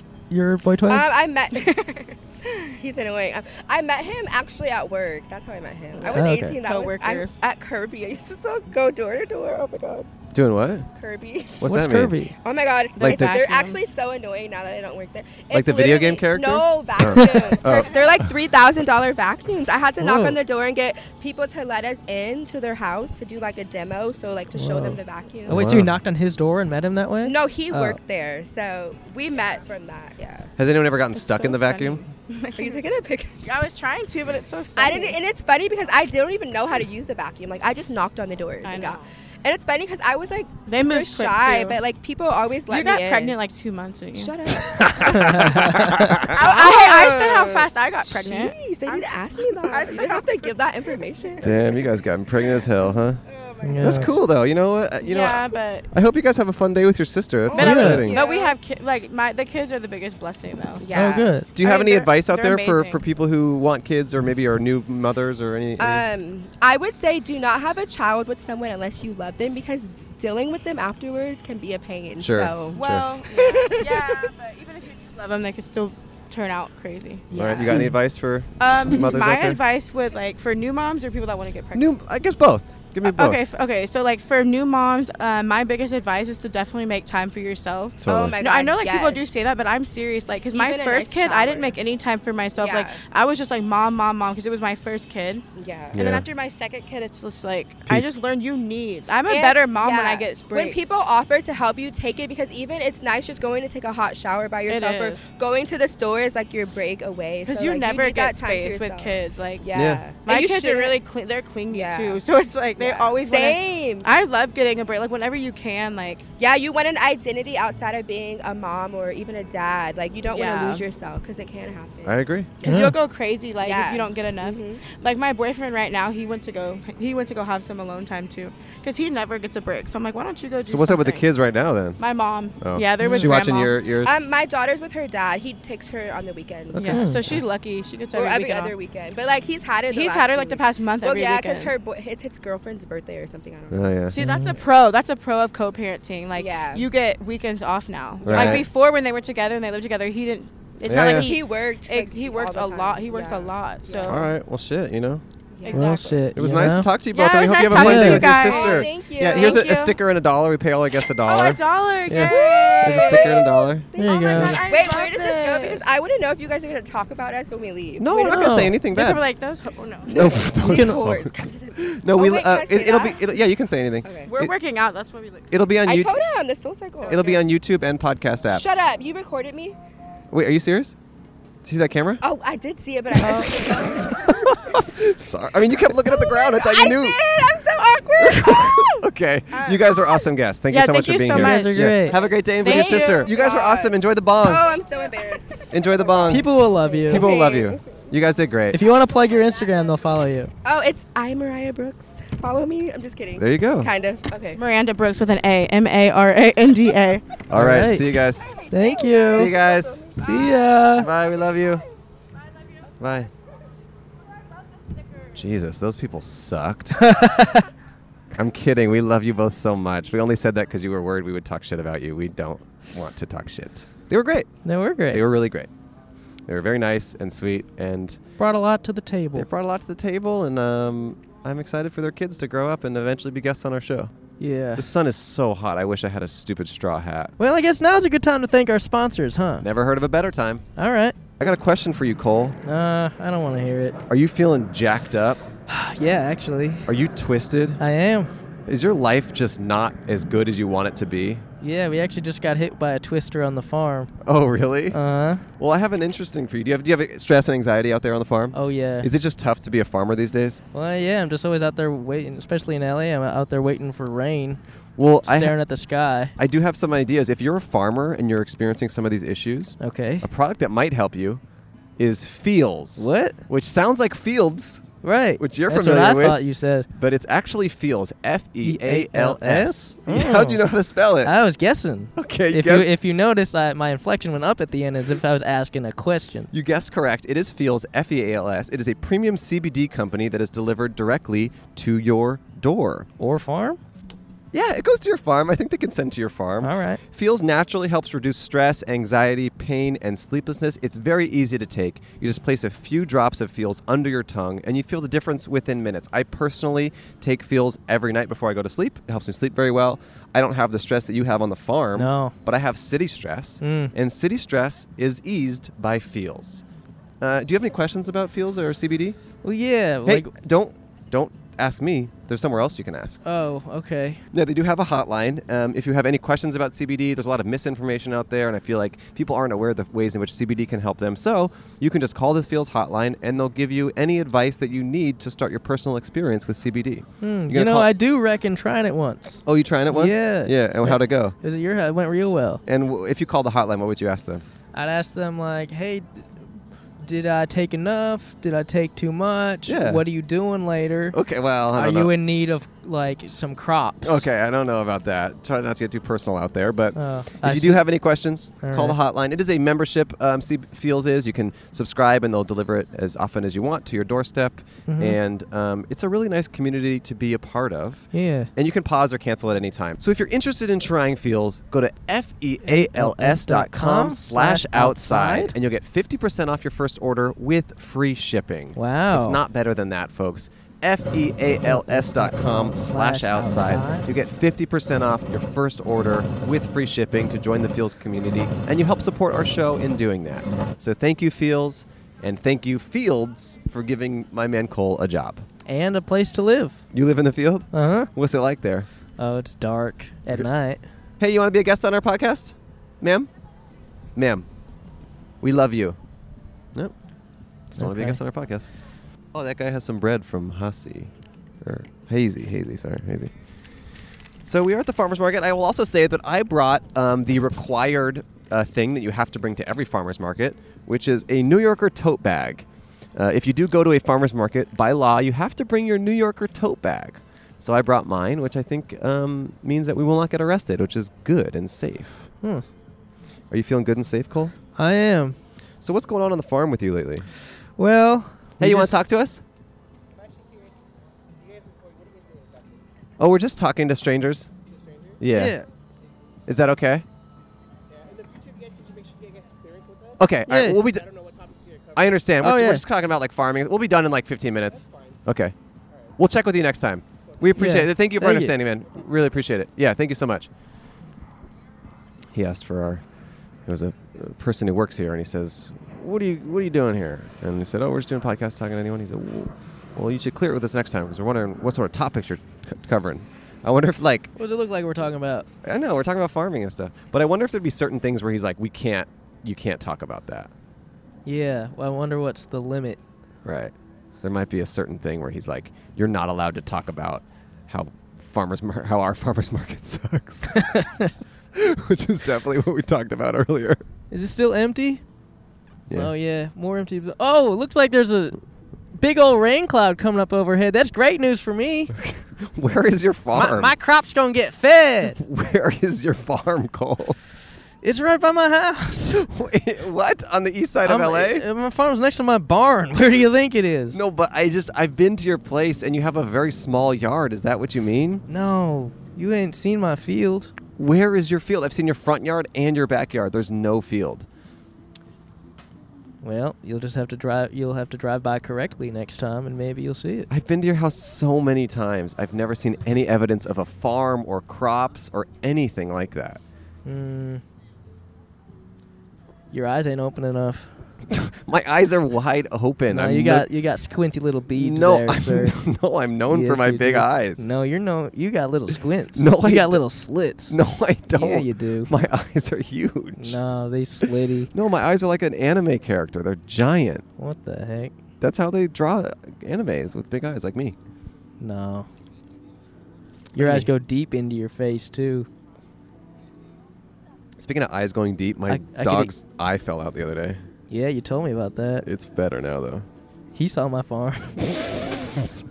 your boy toy? Uh, Um, I met. He's annoying. Um, I met him actually at work. That's how I met him. I was Oh, okay. 18. That was I, Coworkers. at Kirby. I used to so go door to door. Oh my god, Doing what? Kirby. What's, What's that mean? Kirby? Oh my god, it's, Like it's- the- they're Vacuums. actually so annoying now that I don't work there. Like It's the video game literally- character? No vacuums. Oh. They're like three thousand dollar vacuums. I had to knock Whoa. on the door and get people to let us in to their house to do like a demo, so like to show Whoa. them the vacuum. Oh, wait, so you Wow. knocked on his door and met him that way? No, he Oh. worked there, so we met from that. Yeah. Has anyone ever gotten It's stuck so in the funny. vacuum? Are you taking a pic? I was trying to, but it's so. Sunny. I didn't, and it's funny because I don't even know how to use the vacuum. Like I just knocked on the doors I and know. got. And it's funny because I was like They super moved quick, shy, too. but like people always let You me got in. pregnant like two months ago. Shut up. I, I, I said how fast I got pregnant. Jeez, they didn't ask me that. I I didn't have to give that information. Damn, you guys got pregnant as hell, huh? Yeah. That's cool though. You know what? Uh, You know. yeah, but I hope you guys have a fun day with your sister. That's so But, I mean, exciting. but we have ki- like my the kids are the biggest blessing though. So. Oh, good. Do you I have mean, any they're- advice out they're there for, amazing. Uh, for people who want kids or maybe are new mothers or any? any- Um, I would say do not have a child with someone unless you love them because dealing with them afterwards can be a pain. Sure. So Well, yeah, yeah, but even if you do love them, they could still turn out crazy. All right, you got any advice for Um, mothers my out there? advice would like for new moms or people that want to get pregnant. New, I guess both. Give me both. Okay, f- okay. So like for new moms, uh, my biggest advice is to definitely make time for yourself. Totally. Oh my No, I God, know like people yes. do say that, but I'm serious. Like, cause my Even a nice first kid, I didn't shower. make any time for myself. Like, Yeah. I was just like mom, mom, mom, cause it was my first kid. Yeah. And then Yeah. after my second kid, it's just like I Peace. just learned you need. I'm a And- better mom when yeah. I get breaks. When people offer to help you take it, because even it's nice just going to take a hot shower by yourself or is. going to the store is like your break away. because So, you like, never need get that time to space with yourself. kids. Like Yeah. Yeah. And my you kids are shouldn't- really clean. They're clingy Yeah. too, so it's like they yeah. always want. same. I love getting a break. Like whenever you can, like yeah, you want an identity outside of being a mom or even a dad. Like you don't want Yeah. to lose yourself because it can happen. I agree. because Yeah. you'll go crazy like Yeah. if you don't get enough. Mhm. Like my boyfriend right now, he went to go he went to go have some alone time too, because he never gets a break. So I'm like, why don't you go? Do So what's up with the something?" kids right now then? My mom. Oh. Yeah, they're with She watching grandma. your your. Um, my daughter's with her dad. He takes her on the weekends. Yeah, so she's lucky. She gets Or every, every weekend other off. weekend. But like he's had it. He's last had her few like the weeks. past month. Well, every yeah, because her boy, it's his girlfriend's birthday or something. I don't know. oh yeah. See, that's a pro. That's a pro of co-parenting. Like, Yeah. you get weekends off now. Right. Like before, when they were together and they lived together, he didn't. It's Yeah, not yeah. like He he worked. like, ex- he all works the a lot. time. He works Yeah. a lot. So All right. Well, shit. You know. Yeah. Exactly. Well, shit. It was you nice know? to talk to you Yeah, both. it and we was hope you have nice a fun talking day to with you your guys. sister. Oh, thank you. Yeah, here's Thank a, a you. sticker and a dollar. We pay all our guests a dollar. oh, a dollar. Yeah. Yay! There's a sticker and a dollar. There you oh go. my god! I Wait, love where does this go? Because this. I want to know if you guys are gonna talk about us when we leave. No, we're not gonna no. say anything They're bad. probably like those. Ho- oh, no. no, These those whores. whores. Come to the- no, Oh, we. wait, uh, can I say it, it'll be. that? It'll, yeah, you can say anything. Okay. We're It, working out. That's what we look. it'll be on I YouTube. told him the soul cycle. It'll be on YouTube and podcast apps. Shut up! You recorded me? Wait, are you serious? See that camera? Oh, I did see it, but I. Sorry. I mean, you kept looking at the ground. I thought I you knew. did. I'm so awkward. Oh. okay. you guys are awesome guests. Thank you yeah, so thank much for you being so here. much. You guys are great. Have a great day and with your Thank you. sister. You guys were God. awesome. Enjoy the oh, bong. I'm so embarrassed. Enjoy the bong. People will love you. People will love you. You guys did great. If you want to plug your Instagram, they'll follow you. Oh, it's I Mariah Brooks. Follow me. I'm just kidding. there you go. Kind of. Okay. Miranda Brooks with an A. M A R A N D A. All right. Alright. See you guys. Thank you. See you guys. See ya. Bye. We love you. Bye. Jesus, those people sucked. I'm kidding. We love you both so much. We only said that because you were worried we would talk shit about you. We don't want to talk shit. They were great. They were great. They were really great. They were very nice and sweet, and brought a lot to the table. they brought a lot to the table. And um, I'm excited for their kids to grow up and eventually be guests on our show. yeah. The sun is so hot. I wish I had a stupid straw hat. Well, I guess now's a good time to thank our sponsors, huh? Never heard of a better time. All right. I got a question for you, Cole. Uh, I don't want to hear it. Are you feeling jacked up? Yeah, actually, Are you twisted? I am. Is your life just not as good as you want it to be? Yeah, we actually just got hit by a twister on the farm. Oh, really? Uh, well, I have an interesting for you. Do you have do you have stress and anxiety out there on the farm? oh yeah. Is it just tough to be a farmer these days? Well, yeah, I'm just always out there waiting, especially in LA. I'm out there waiting for rain, Well, I staring ha- at the sky. I do have some ideas. If you're a farmer and you're experiencing some of these issues, Okay. a product that might help you is Feels. What? Which sounds like Fields, Right. Which you're That's familiar what I with. thought you said. but it's actually Feels. F E A L S. E A L S? Yeah, How'd you know how to spell it? I was guessing. Okay, you If guessed- you if you noticed, I, my inflection went up at the end as if I was asking a question. You guessed correct. It is Feels, F E A L S. It is a premium CBD company that is delivered directly to your door. Or farm? Yeah, it goes to your farm. I think they can send to your farm. All right. Feels naturally helps reduce stress, anxiety, pain, and sleeplessness. It's very easy to take. You just place a few drops of Feels under your tongue and you feel the difference within minutes. I personally take Feels every night before I go to sleep. It helps me sleep very well. I don't have the stress that you have on the farm, No. but I have city stress, Mm. and city stress is eased by Feels. Uh, do you have any questions about Feels or CBD? Well, yeah. Hey, Like. don't don't ask me. There's somewhere else you can ask. Oh, okay. Yeah, they do have a hotline. Um, if you have any questions about CBD, there's a lot of misinformation out there, and I feel like people aren't aware of the ways in which CBD can help them. So you can just call the Fields hotline, and they'll give you any advice that you need to start your personal experience with CBD. You're Hmm, gonna you know, call- I do reckon trying it once. Oh, you trying it once? Yeah. Yeah, and how'd it go? Is it your it went real well. And w- if you call the hotline, what would you ask them? I'd ask them like, "Hey, d- did I take enough? Did I take too much? Yeah. What are you doing later? Okay, well, I Are don't you know. in need of like some crops?" Okay, I don't know about that. Try not to get too personal out there, but Oh, if I you see. do have any questions, All call the hotline. It is a membership. Um, C- Feels is you can subscribe and they'll deliver it as often as you want to your doorstep, Mm-hmm. and um, it's a really nice community to be a part of. Yeah. And you can pause or cancel at any time. So if you're interested in trying Feels, go to E feals dot com slash outside, and you'll get 50% off your first order with free shipping. Wow. It's not better than that, folks. E F-E-A-L-S dot com slash Slash outside. outside. You get 50% off your first order with free shipping to join the Feels community, and you help support our show in doing that. So thank you, Feels, and thank you, Fields, for giving my man Cole a job. And a place to live. You live in the field? Uh huh. What's it like there? Oh, it's dark at night. Hey, you want to be a guest on our podcast? Ma'am? Ma'am, we love you. Nope. Just want to be a Okay. guest on our podcast. Oh, that guy has some bread from Hussey. Or Hazy, Hazy, sorry, Hazy. So we are at the farmer's market. I will also say that I brought um, the required uh, thing that you have to bring to every farmer's market, which is a New Yorker tote bag. Uh, if you do go to a farmer's market, by law, you have to bring your New Yorker tote bag. So I brought mine, which I think um, means that we will not get arrested, which is good and safe. Hmm. Are you feeling good and safe, Cole? I am. So what's going on on the farm with you lately? Well. Hey, we you want just- to talk to us? Oh, we're just talking to strangers. Yeah. Yeah. Is that okay? Okay. All right. Yeah. We'll be. D- I understand. We're, Oh, ju- we're yeah. just talking about like farming. We'll be done in like 15 minutes. Okay. We'll check with you next time. We appreciate Yeah. it. Thank you for Thank you. understanding, man. Really appreciate it. Yeah. Thank you so much. He asked for our. There was a a person who works here, and he says, "What are you What are you doing here?" And he said, "Oh, we're just doing a podcast, talking to anyone." He said, "Well, well, you should clear it with us next time because we're wondering what sort of topics you're c- covering." I wonder if like What does it look like we're talking about? I know we're talking about farming and stuff, but I wonder if there'd be certain things where he's like, "We can't, you can't talk about that." Yeah. Well, I wonder what's the limit. Right. There might be a certain thing where he's like, "You're not allowed to talk about how farmers, mar- how our farmers market sucks," which is definitely what we talked about earlier. Is it still empty? Yeah. Oh yeah, more empty. Oh, it looks like there's a big old rain cloud coming up overhead. That's great news for me. Where is your my, farm? my crop's gonna get fed. Where is your farm, Cole? It's right by my house. Wait, what? On the east side of I'm- LA? uh, My farm's next to my barn. Where do you think it is? no, but I just I've been to your place and you have a very small yard. Is that what you mean? No, you ain't seen my field. Where is your field? I've seen your front yard and your backyard. There's no field. Well, you'll just have to drive. You'll have to drive by correctly next time, and maybe you'll see it. I've been to your house so many times. I've never seen any evidence of a farm or crops or anything like that. Mm. Your eyes ain't open enough. My eyes are wide open. no, I'm you no- got you got squinty little beads no, there, I'm, sir. no, I'm known for Yes, my you big do. eyes. No, you're no. You got little squints. No, you I got d- little slits. No, I don't. you do. My eyes are huge. no, they slitty. No, my eyes are like an anime character. They're giant. What the heck? That's how they draw animes with big eyes, like me. No. Your eyes go Okay. deep into your face too. Speaking of eyes going deep, I- my I could eat- dog's eye fell out the other day. Yeah, you told me about that. It's better now, though. He saw my farm.